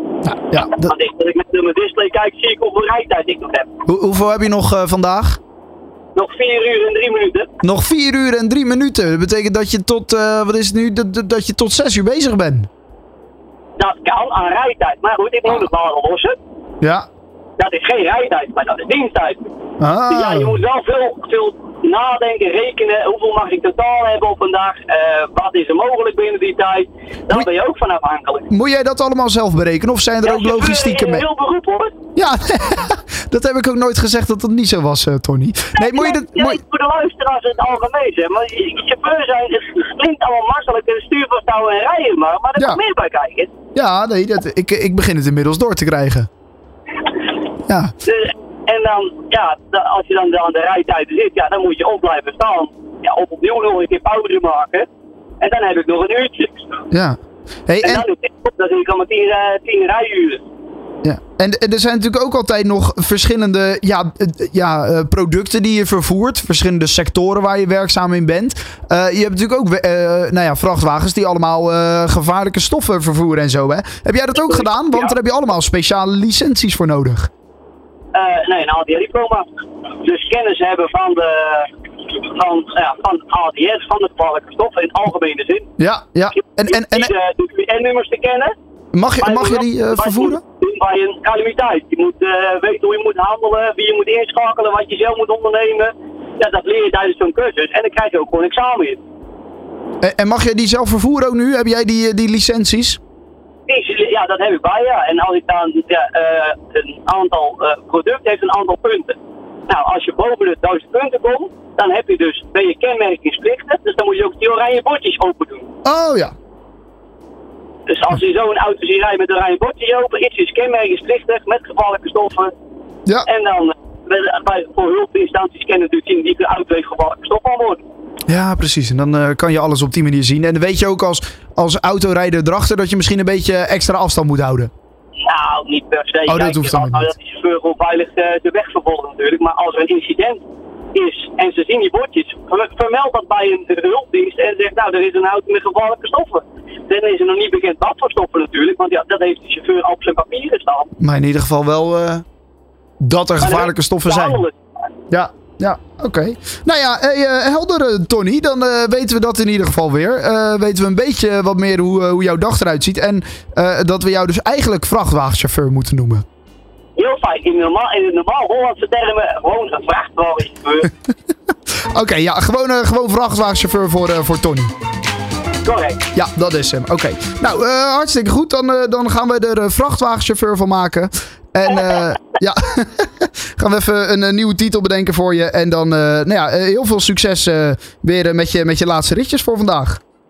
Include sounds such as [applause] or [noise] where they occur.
Nou, ja, dat- Want ik, als ik met mijn display kijk, zie ik hoeveel rijtijd ik nog heb. hoe- hoeveel heb je nog eh, vandaag? Nog 4 uur en 3 minuten. Nog 4 uur en 3 minuten. Dat betekent dat je tot, eh, wat is het nu? Dat, dat- dat je tot 6 uur bezig bent. Dat kan aan rijtijd. Maar goed, ik Ah. moet het maar lossen. Ja. Dat is geen rijtijd, maar dat is diensttijd. Ja, je Ah. moet wel veel, veel nadenken, rekenen. Hoeveel mag ik totaal hebben op een dag? Eh, wat is er mogelijk binnen die tijd? Daar Moet- ben je ook van afhankelijk. Moet jij dat allemaal zelf berekenen of zijn er ook Ja, eh, logistieken chauffeur mee? is een heel beroep hoor. Ja, [laughs] dat heb ik ook nooit gezegd dat dat niet zo was, eh, Tony. Nee, moet je dat. Ja, moet je- voor de luisteraars in het algemeen zeg. Maar je- chauffeur zijn, het klinkt allemaal makkelijk. en Stuur vasthouden en rijden maar. Maar er Ja. komt meer bij kijken. Ja, nee, dat, ik, ik begin het inmiddels door te krijgen. Ja, Dus- en dan, ja, da- als je dan aan de rijtijd zit, ja, dan moet je op blijven staan. Ja, of opnieuw nog een keer pauze maken. En dan heb ik nog een uurtje. ja. Hey, En, en, dan, is het- dan zit ik al met tien, eh, tien rijuren. ja. en, en er zijn natuurlijk ook altijd nog verschillende ja, eh, ja, eh, producten die je vervoert. Verschillende sectoren waar je werkzaam in bent. Eh, je hebt natuurlijk ook we- eh, nou ja, vrachtwagens die allemaal eh, gevaarlijke stoffen vervoeren en zo. Hè? Heb jij dat ook gedaan? Want Ja. daar heb je allemaal speciale licenties voor nodig. Eh, nee, een ADR-diploma. Dus kennis hebben van de van, ja, van ADS, van de gevaarlijke stoffen in algemene zin. Ja, ja. En, en, en, Die, eh, de UN-nummers te kennen. mag, je, Maar mag je die eh, moet- vervoeren? moet- Bij een calamiteit. Je moet eh, weten hoe je moet handelen, wie je moet inschakelen, wat je zelf moet ondernemen. Ja, dat leer je tijdens zo'n cursus. En dan krijg je ook gewoon examen in. Eh, En, en mag jij die zelf vervoeren ook nu? Heb jij die, eh, die licenties? Die- Ja, dat heb ik bij, ja. En als ik dan ja, eh, een aantal eh product heeft een aantal punten. Nou, als je boven de 1000 punten komt, dan heb je dus, ben je kenmerkingsplichtig. Dus dan moet je ook die oranje bordjes open doen. Oh ja. Dus als je zo'n auto ziet rijden met oranje bordjes open, is dus kenmerkingsplichtig met gevaarlijke stoffen. Ja, En dan eh, bij- bij, voor hulpinstanties kennen natuurlijk die de auto heeft gevaarlijke stoffen aan boord. ja precies. En dan eh, kan je alles op die manier zien. En dan weet je ook als, als autorijder erachter dat je misschien een beetje extra afstand moet houden. Nou, niet per se. Oh, dat Kijk, hoeft dan als- weer niet. Dat die chauffeur gewoon veilig eh, de weg vervolgt natuurlijk. Maar als er een incident is en ze zien die bordjes, ver- vermeld dat bij een hulpdienst en zegt nou, er is een auto met gevaarlijke stoffen. Dan is er nog niet bekend wat voor stoffen natuurlijk, want ja, dat heeft de chauffeur op zijn papieren staan. Maar in ieder geval wel eh, dat er Oh, gevaarlijke stoffen zijn. Behandelen. Ja, ja oké. Nou ja, hey, eh, helder eh, Tony. Dan eh, weten we dat in ieder geval weer. Eh, weten we een beetje wat meer hoe, eh, hoe jouw dag eruit ziet. En eh, dat we jou dus eigenlijk vrachtwagenchauffeur moeten noemen. Heel fijn, in normaal, in normaal Hollandse termen gewoon een [laughs] vrachtwagenchauffeur. Oké, ja, gewoon, eh, gewoon vrachtwagenchauffeur voor, eh, voor Tony. Correct. Ja, dat is hem. Oké. Nou, eh, hartstikke goed. Dan, eh, dan gaan we er eh, vrachtwagenchauffeur van maken. En eh, ja, [laughs] gaan we even een, eh, nieuwe titel bedenken voor je. En dan, eh, nou ja, eh, heel veel succes eh, weer eh, met, je, met je laatste ritjes voor vandaag.